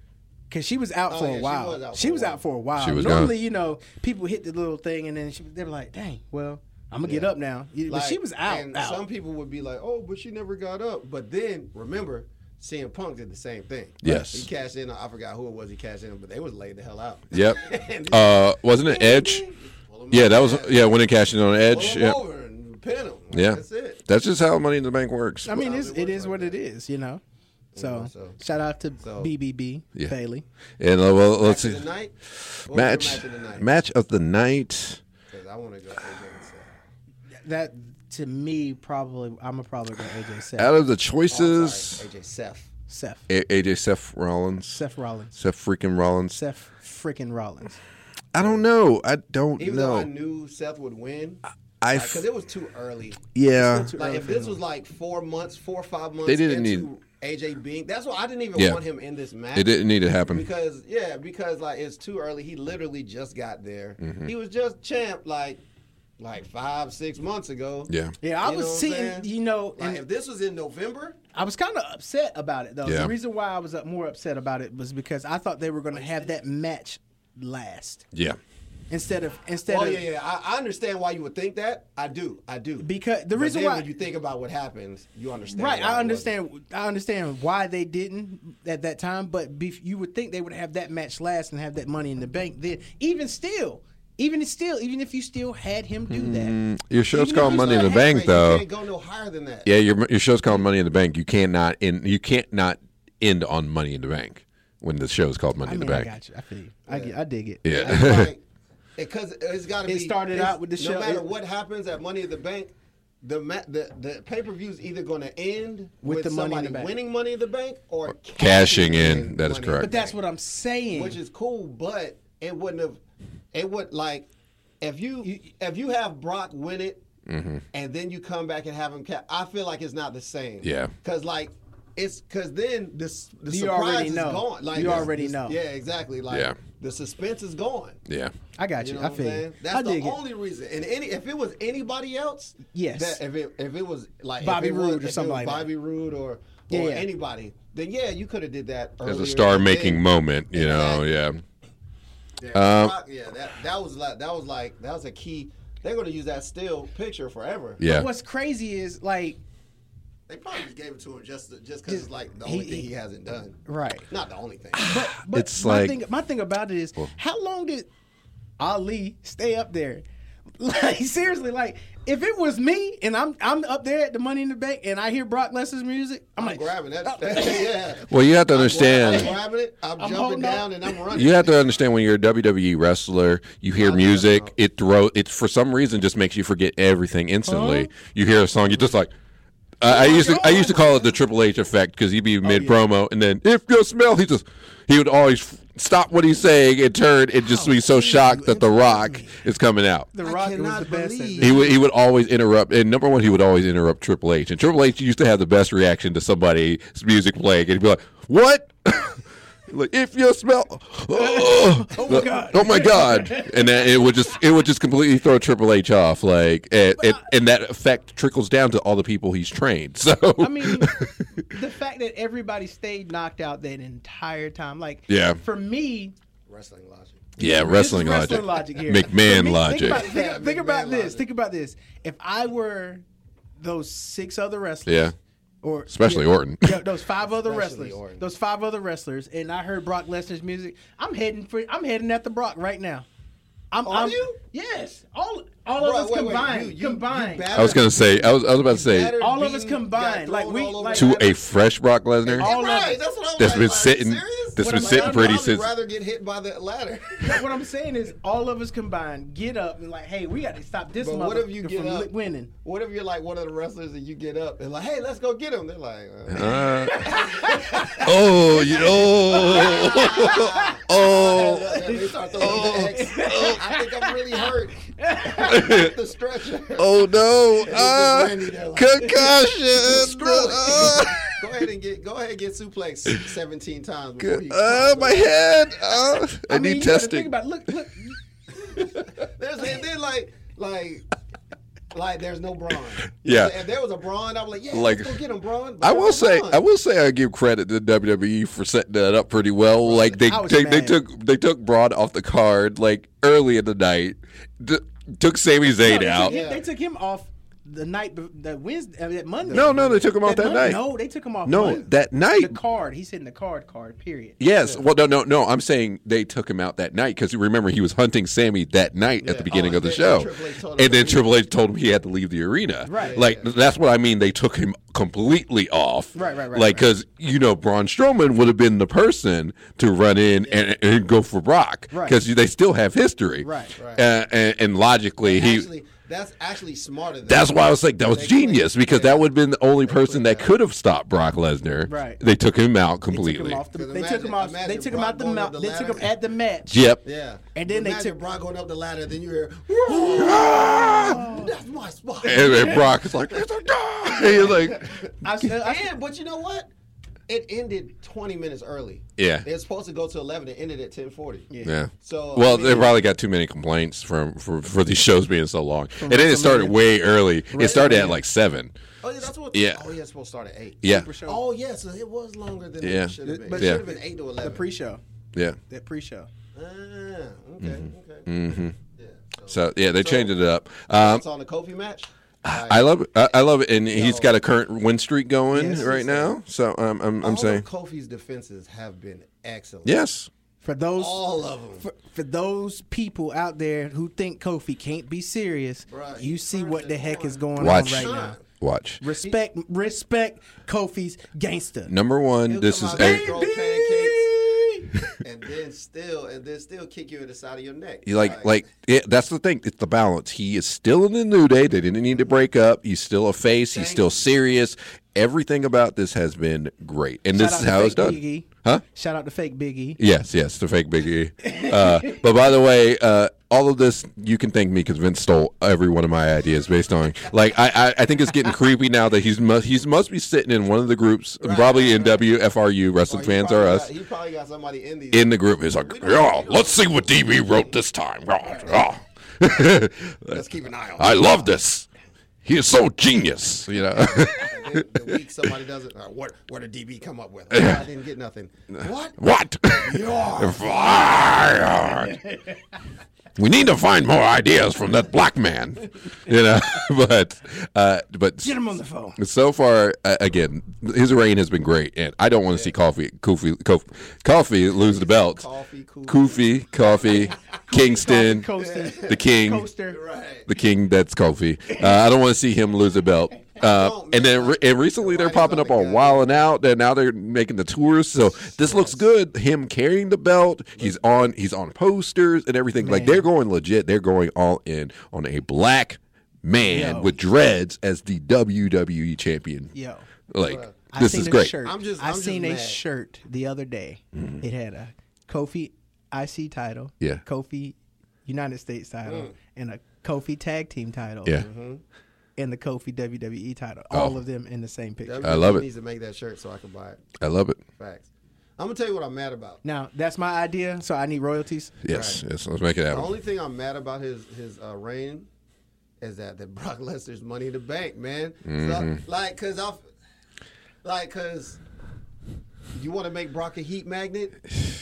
Cause she was out for Oh, yeah, a she while. was out for She a was while. out for a while. She was Normally, gone. you know, people hit the little thing and then she, they were like, "Dang, well, I'm gonna get up now." Yeah, but she Like, was out. And out. some people would be like, "Oh, but she never got up." But then remember, CM Punk did the same thing. Yes. he cashed in. I forgot who it was. He cashed in, but they was laid the hell out. Yep. And- Uh, wasn't it Edge? Pull 'em Yeah, out. that was yeah. When it cashed in on Pull Edge, 'em yeah, over and pin 'em. Like, yeah. that's it. That's just how Money in the Bank works. I mean, how it's, it it works is like what that. it is, you know. So, so- shout out to so- BBB Yeah. Bailey. and uh, well, let's Match see. of the night. What was your Match, match of the night. match of the night. 'Cause I want to go. AJ and Seth. That to me probably I'm a probably go AJ Seth. Out of the Oh, choices, sorry, AJ Seth. Seth. A- AJ Seth Rollins, Seth Rollins. Seth freaking Rollins. Seth freaking Rollins. I don't know. I don't Even though I know. knew Seth would win, I because f- it was too early. yeah. Like if this was like four months, four or five months, They didn't into AJ being. That's why I didn't even Yeah. want him in this match. It didn't need to happen. because yeah, because like it's too early. He literally just got there. Mm-hmm. He was just champ like like five six months ago. Yeah. Yeah, I You know was what I'm sitting, saying? you know, Like and if this was in November, I was kind of upset about it though. Yeah. The reason why I was uh, more upset about it was because I thought they were going to have that match last Yeah. instead of instead oh of yeah, yeah, I, I understand why you would think that. I do, I do. because the But reason then why when you think about what happens, you understand. Right, why it I wasn't. understand. I understand why they didn't at that time, but bef- you would think they would have that match last and have that money in the bank. Then, even still, even still, even if you still had him do that, Your show's Even if called it's Money in not the heavyweight, Bank, you though. Can't go no higher than that. Yeah, your your show's called Money in the Bank. You cannot end. You can't not end on Money in the Bank when the show's called Money I in the mean, I Bank. got you. I feel you. I, get, I dig it. Yeah. because it's got to be. It started it's- out with the no show- matter it- what happens at Money in the Bank, the ma- the the pay per view is either going to end With with, the Money in somebody the Bank. winning Money in the Bank or cashing, Cashing in. That is Money correct. But that's what I'm saying. which is cool. But it wouldn't have. It would like if you if you have Brock win it, Mm-hmm. and then you come back and have him. Ca- I feel like it's not the same. Yeah. because like. It's because then the, s- the You surprise already is know. gone. Like You it's- already it's- know. Yeah, exactly. Like Yeah. the suspense is gone. yeah. I got you. You know I what feel I'm saying? you. That's I the dig it. only reason. And any if it was anybody else, Yes. that- if it if it was like if Bobby it was- Roode or if it was somebody like that. Bobby Roode or Yeah, or yeah. anybody, then yeah, you could have did that. As a earlier. star-making Then- moment, you know. Exactly. Yeah. Yeah, Um, Brock- yeah, that that was like that was like that was a key. They're gonna use that still picture forever. Yeah. What's crazy is like they probably just gave it to him just to- just because Just- it's like the only he- thing he- he hasn't done. right. Not the only thing. But, but It's my like- thing, my thing about it is how long did Ali stay up there? Like seriously, like if it was me and I'm I'm up there at the Money in the Bank and I hear Brock Lesnar's music, I'm, I'm like, uh, grabbing that. that- yeah. Well, you have to I'm understand. grabbing it. I'm, I'm jumping holding on. down and I'm running. You have to understand when you're a WWE wrestler, you hear music, it throw it for some reason just makes you forget everything instantly. You hear a song, you just like. I I used to I used to call it the Triple H effect because he'd be mid promo and then if you smell he just he would always f- stop what he's saying and turn and just be so shocked that the Rock is coming out. The I Rock was cannot the best. at believe- this. He would he would always interrupt and number one he would always interrupt Triple H and Triple H used to have the best reaction to somebody's music playing and he'd be like what. Like if you smell, Oh my god! Oh my god! And that it would just it would just completely throw Triple H off, like and, uh, and, and that effect trickles down to all the people he's trained. So I mean, the fact that everybody stayed knocked out that entire time, like Yeah. for me, Wrestling logic. yeah, This is wrestling, wrestling logic, logic here. McMahon For me, logic. Think about, think- Yeah, think McMahon about this. logic. Think about this. If I were those six other wrestlers, Yeah. or Especially yeah, Orton. yeah, those five other Especially wrestlers, Orton. those five other wrestlers, and I heard Brock Lesnar's music, I'm heading for. I'm heading at the Brock right now. I'm, Are I'm- you? Yes, all all of Bruh, us wait, wait, combined, you- you- you combined. battered- I was gonna say, I was I was about to say battered, All of us beaten, got combined, like thrown we- all over like- the to map. a fresh Brock Lesnar. all of right, us. that's what I was That's like, been like, sitting- serious? that's What been am I- sitting pretty I'd since- rather get hit by the ladder. But what I'm saying is, all of us combined get up and like, hey, we got to stop this But motherfucker what if you get from up? winning. What if you're like one of the wrestlers and you get up and like, hey, let's go get him? They're like, uh, Uh, oh, you know, oh, they start throwing the X. I think I'm really hurt. the stretcher. oh no, just uh, Randy there like- concussion. Screw uh, it. go ahead and get go ahead and get suplex 17 times. Before you uh, my head. Uh, I, I mean, need you gotta testing. Think about it. look, look. There's and then like like Like there's no Braun. Yeah. If there was a Braun, I was like, yeah, Like- let's go get him Braun. But I there will was say, Braun. I will say, I give credit to WWE for setting that up pretty well. Like they, I was they, they mad. took they took Braun off the card like early in the night, d- took Sami Zayn they, out. Took him, they took him off the night, be- the Wednesday, uh, that Monday. No, no, they took him off that Mon- night. No, they took him off. No, Monday. that night. The card. He's hitting the card. Card. Period. Yes. Well, no, no, no. I'm saying they took him out that night because remember he was hunting Sammy that night at the Yeah. beginning Oh, of the and then show, Triple H told him and to then leave. Triple H told him he had to leave the arena. Right. Like that's what I mean. They took him completely off. Right, right, right, Like right. because you know Braun Strowman would have been the person to run in and, and go for Brock Right. because they still have history. Right, right. Uh, and, and logically, he. actually, that's actually smarter. Than That's why I was like, that was They cleaned- genius because that would have been the only person that could have stopped Brock Lesnar. Right. They took him out They took him completely. off. The, 'Cause they took imagine- him off. They imagine took him out the Braun mount. going They up the took him ladder. at the match. Yep. Yeah. And then they Imagine took- Brock going up the ladder, then you hear, "Whoa, that's my spot. Ah! and, and Brock is like, it's a dog. And he's like, I, s- I s- And but you know what? It ended 20 minutes early. Yeah. It's supposed to go to 11. It ended at 10:40. yeah. So, well, I mean- they probably got too many complaints from for, for these shows being so long, and then it started way early. It started at like seven. Oh yeah, that's what. Yeah. Oh yeah, it's supposed to start at eight. Yeah, Super show. Oh yeah, so it was longer than Yeah. it should have been. But- But it Yeah. should have been eight to the eleven. pre-show. yeah. That pre-show. ah, okay. Okay. Mm-hmm. Yeah. So, So yeah, they changed it up. Um, it's on the Kofi match. I love it. I, I love it, and he's got a current win streak going right now. So um, I'm I'm All saying of Kofi's defenses have been excellent. yes. For those. All of them. for, for those people out there who think Kofi can't be serious, Right. you see what the heck is going Watch, on right now. watch. Respect, respect Kofi's gangster. Number one, He'll this come is out there a and throw pancakes, and then still, and then still kick you in the side of your neck. You like like yeah, that's the thing. It's the balance. He is still in the new day. They didn't need to break up. He's still a face. He's still serious. Everything about this has been great, and Shout this out is to how it's fake done. Big E. Huh? Shout out to fake Biggie. Yes, yes, the fake Big E. Uh, but by the way, uh, all of this you can thank me because Vince stole every one of my ideas based on like I, I, I think it's getting creepy now that he's must he's must be sitting in one of the groups probably in WFRU Or Wrestling he Fans probably Are got- Us He probably got somebody in these. in the group is like, yeah, let's see what DB wrote this time. Yeah, yeah." Let's keep an eye on. I him. love this. He is so genius, you know. And then the week somebody does it. uh, what? What did DB come up with? I didn't get nothing. What? what? Yeah. Fire. we need to find more ideas from that black man, you know. but uh, but Get him on the phone. so far, uh, again, his reign has been great, and I don't want to see Coffee, Kofi, Kofi, Kofi lose the belt. Coffee, Kool- Kofi, Coffee, Kingston, Coaster. the King. Coaster. Right. the king that's Kofi. Uh, I don't want to see him lose a belt. Uh, and then re- and recently they're popping up on Wild and Out, and now they're making the tours. So this looks good. Him carrying the belt, he's on he's on posters and everything. Like they're going legit. They're going all in on a black man Yo. with dreads as the WWE champion. Yo. like I this seen is a great. Mm-hmm. Shirt. I'm just- I I'm just seen a mad. shirt the other day. It had a Kofi IC title. Yeah. Kofi United States title Mm. and a Kofi tag team title. Yeah, Oh. And the Kofi WWE title. All of them in the same picture. WWE love it. E Needs to make that shirt so I can buy it. I love it. Facts. I'm gonna tell you what I'm mad about. Now that's my idea, so I need royalties. Yes, yes. Let's make it The happen. only thing I'm mad about his his uh, reign is that that Brock Lesnar's money in the bank, man. Mm-hmm. So, like, cause I, like, cause you want to make Brock a heat magnet.